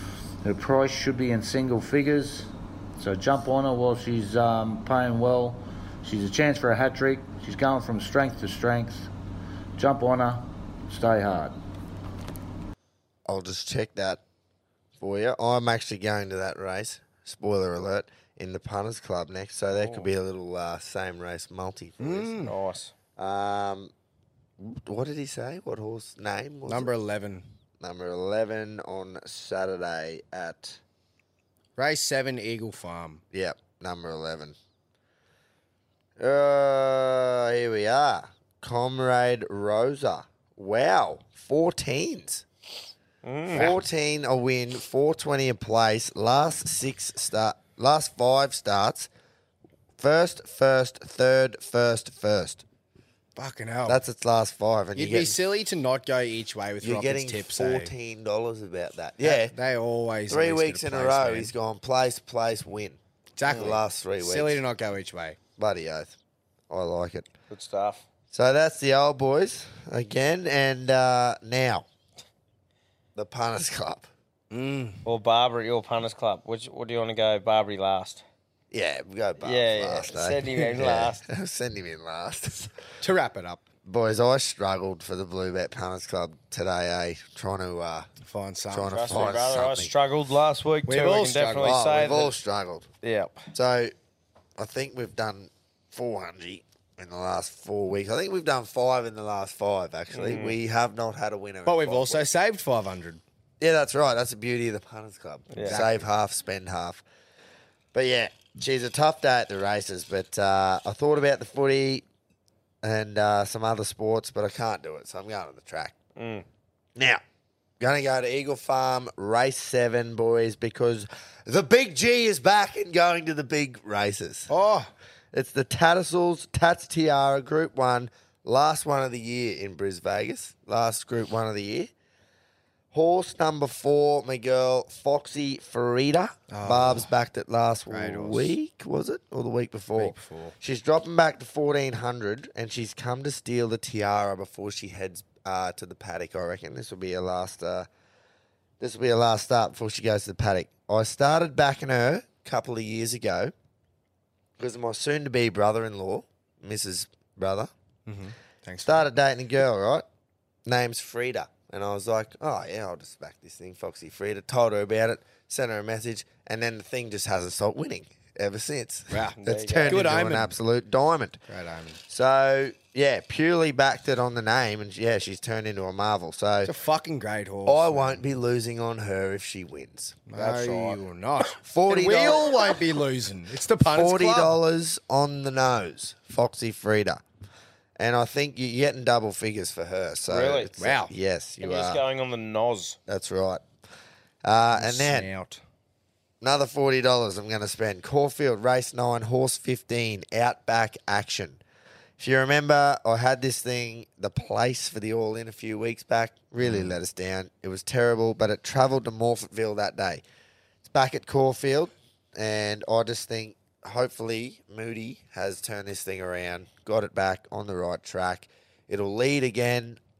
Her price should be in single figures, so jump on her while she's um, paying well. She's a chance for a hat trick. She's going from strength to strength. Jump on her, stay hard. I'll just check that for you. I'm actually going to that race. Spoiler alert in the punters club next, so there Oh. could be a little uh, same race multi. For Hmm. Nice. Um, what did he say? What horse name? Was Number it? eleven. Number eleven on Saturday at race seven, Eagle Farm. Yep, number eleven. Uh, here we are, Comrade Rosa. Wow, fourteens. Mm. 14 a win, 420 a place. Last six start, last five starts. First, first, third, first, first. Fucking hell. That's its last five, and You'd you're be getting, silly to not go each way with you're Rocket's getting tips. eh? fourteen dollars about that. That- Yeah, they always three always get weeks in a place, row. man. He's gone place, place, win. Exactly. In the last three weeks. Silly to not go each way. Bloody oath. I like it. Good stuff. So that's the old boys again, and uh, now the punters club. Or Barbary or Punters Club. Which what do you want to go Barbary last? Yeah, we go Barbary yeah, last, Yeah. eh? Send him in Yeah. last. Send him in last. To wrap it up. Boys, I struggled for the Blue Bet Punters Club today, eh? Trying to uh, find something. Trying to Oh, Trust me, find brother. I something. struggled last week too. I can definitely Oh, say we've that. all struggled. Yep. So I think we've done 400 in the last four weeks. I think we've done five in the last five, actually. Mm. We have not had a winner. But in we've five also saved five hundred. Yeah, that's right. That's the beauty of the punters club. Yeah. Save half, spend half. But yeah, she's a tough day at the races. But uh, I thought about the footy and uh, some other sports, but I can't do it, so I'm going to the track. Mm. Now, going to go to Eagle Farm Race Seven, boys, because the Big G is back and going to the big races. Oh, it's the Tattersalls Tats Tiara Group One, last one of the year in Bris Vegas, last Group One of the year. Horse number four, my girl Foxy Farida. Oh. Barb's backed it last week, was it? Or the week before? Week before. She's dropping back to 1400 and she's come to steal the tiara before she heads uh, to the paddock, I reckon. This will be her last. Uh, this will be her last start before she goes to the paddock. I started backing her a couple of years ago because my soon-to-be brother-in-law, Mrs. Brother, Mm-hmm. Thanks. Started dating a girl, right? Name's Frida. And I was like, oh, yeah, I'll just back this thing, Foxy Frida. Told her about it, sent her a message, and then the thing just hasn't stopped winning ever since. Wow. There it's you go. turned Good into omen. an absolute diamond. Great omen. So, yeah, purely backed it on the name, and yeah, she's turned into a marvel. So, It's a fucking great horse. I won't be losing on her if she wins. No, That's right. you will not. Oh, Forty And we dollars- all won't be losing. It's the punters Forty club. dollars on the nose, Foxy Frida, and I think you're getting double figures for her. So Really? it's- Wow. Yes, you and he's are. going on the nos. That's right. Uh, and then Snout. another forty dollars I'm going to spend. Caulfield race nine, horse fifteen, Outback action. If you remember, I had this thing, the place for the all in a few weeks back, really let us down. It was terrible, but it travelled to Morfettville that day. It's back at Caulfield, and I just think hopefully Moody has turned this thing around, got it back on the right track. It'll lead again.